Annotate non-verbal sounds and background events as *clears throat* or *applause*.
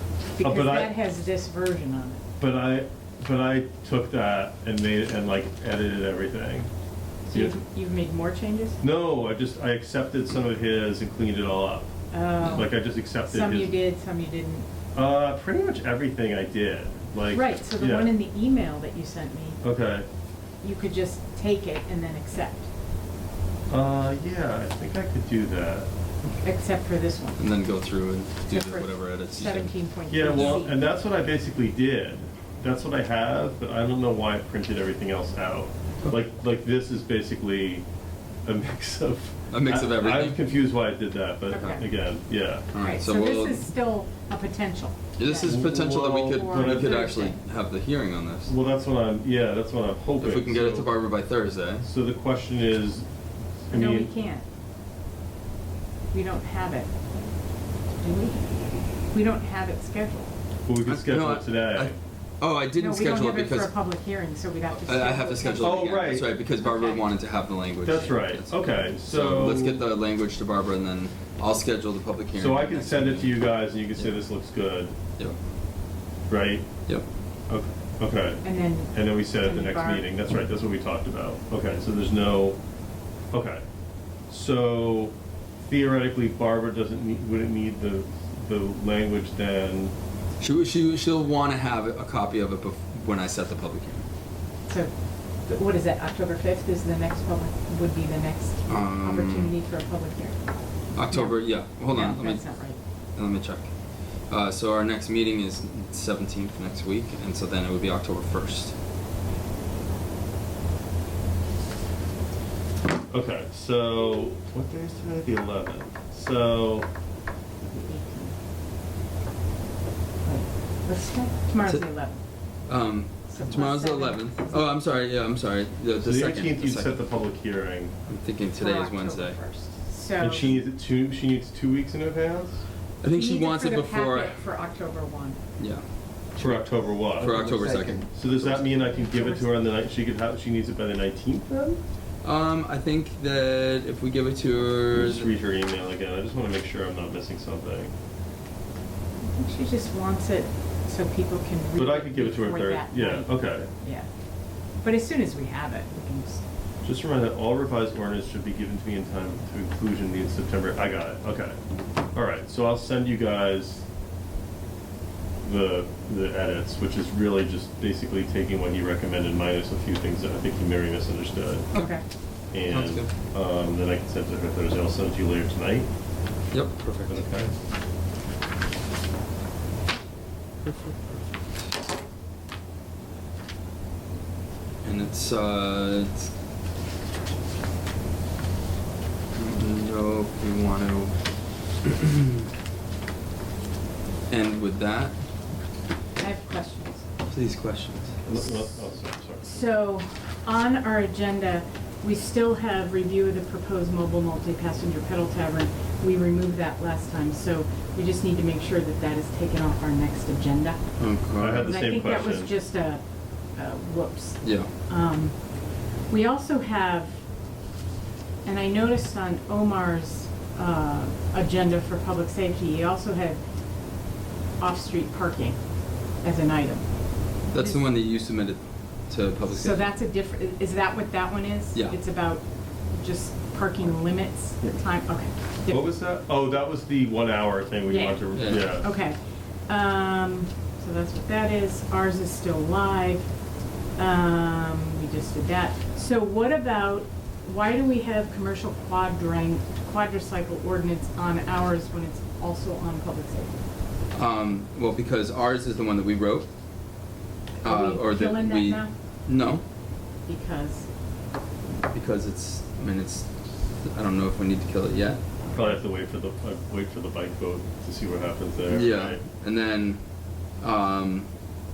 Because Oh, but I- that has this version on it. But I, but I took that and made, and like edited everything. So you've, you've made more changes? No, I just, I accepted some of his and cleaned it all up. Oh. Like I just accepted Some his. you did, some you didn't. Uh, pretty much everything I did, like. Right, so the yeah. one in the email that you sent me, Okay, you could just take it and then accept, uh, yeah, I think I could do that. except for this one. And then go through and do Except the for whatever edits you think. Seventeen point three. Yeah, well, and that's what I basically did. That's what I have, but I don't know why I printed everything else out. Like, like this is basically a mix of. A mix of I- everything. I'm confused why I did that, but Okay. again, yeah. All right, Right, so so we'll- this is still a potential. This is then. potential that we Well, could, Or we could Thursday. actually have the hearing on this. Well, that's what I'm. Yeah, that's what I'm hoping. If we can get it to So- Barbara by Thursday. So the question is, I No, we mean, can't. We don't have it. Do we? We don't have it scheduled. well, we I- can no, schedule I- it today. I- Oh, I didn't No, we don't schedule it have For because, a public hearing, so we'd have to. I I have to schedule Oh, it again. That's right. right, because Barbara Okay. wanted to have the language. That's right. Okay, So let's so- get the language to Barbara and then I'll schedule the public hearing. so I for can next send it week. to you guys, and you can say this looks good, Yep, right? yep. Okay. Okay. And then. And then we said at the And next Barb- meeting, that's right, that's what we talked about. Okay, so there's no, okay. So theoretically Barbara doesn't need, wouldn't need the, the language then, She, she, she'll want to have a copy of it bef- when I set the public hearing. So, th- what is that, October fifth is the next public, would be the next Um, opportunity for a public hearing? October, yeah, hold on, No, let me, that's not right. let me check. Uh, so our next meeting is seventeenth next week, and so then it would be October first. okay, so, what day is today? The eleventh. So, Right. Let's, start- tomorrow's So- the eleventh. Um, So tomorrow's the plus eleventh. seven. Oh, I'm sorry. Yeah, I'm sorry. The, so the the second. eighteenth the you set the second. public hearing. I'm thinking today is Wednesday. So. And she needs it two, she needs two weeks in advance? I think he she needs wants for it the before. packet For October one. Yeah, For October what? for October second. So does that mean I can give it to her on the night, she could have, she needs it by the nineteenth then? Um, I think that if we give it to Let her, me Just read her email again, I just wanna make sure I'm not missing something. I think she just wants it so people can read it. But I could give it to her before third, that yeah, night. okay. Yeah. But as soon as we have it, we can just, Just a reminder, that all revised ordinance should be given to me in time to inclusion in September, I got it, okay. All right, so I'll send you guys the, the edits, which is really just basically taking what he recommended minus a few things that I think he maybe misunderstood. okay. Sounds And, good. um, then I can send it to her Thursday, I'll send it to you later tonight, Yep, perfect. okay? And it's uh. It's, I don't know if we want to *clears throat* end with that. I have questions. Please, questions. Oh, sorry, sorry. So, on our agenda, we still have review of the proposed mobile multi-passenger pedal tavern. We removed that last time, so we just need to make sure that that is taken off our next agenda. I had Okay. the And I same think that was question. just a, a whoops. Yeah. Um, We also have, and I noticed on Omar's uh, agenda for public safety, he also had off-street parking as an item. That's the one that you submitted to public. So safety. that's a different, is that what that one is? Yeah. It's about just parking limits, the time, okay. diff- What was that? Oh, that was the one hour thing we Yeah. wanted to, Yeah. yeah. Okay, um, so that's what that is, ours is still live, um, we just did that. So what about, why do we have commercial quadrang, quadricycle ordinance on ours when it's also on public safety? Um, well, because ours is the one that we wrote. Are we uh, or that killing that we- now? No, Because, because it's, I mean, it's, I don't know if we need to kill it yet. Probably have to wait for the, uh, wait for the bike vote to see what happens there. Yeah, right? and then, um,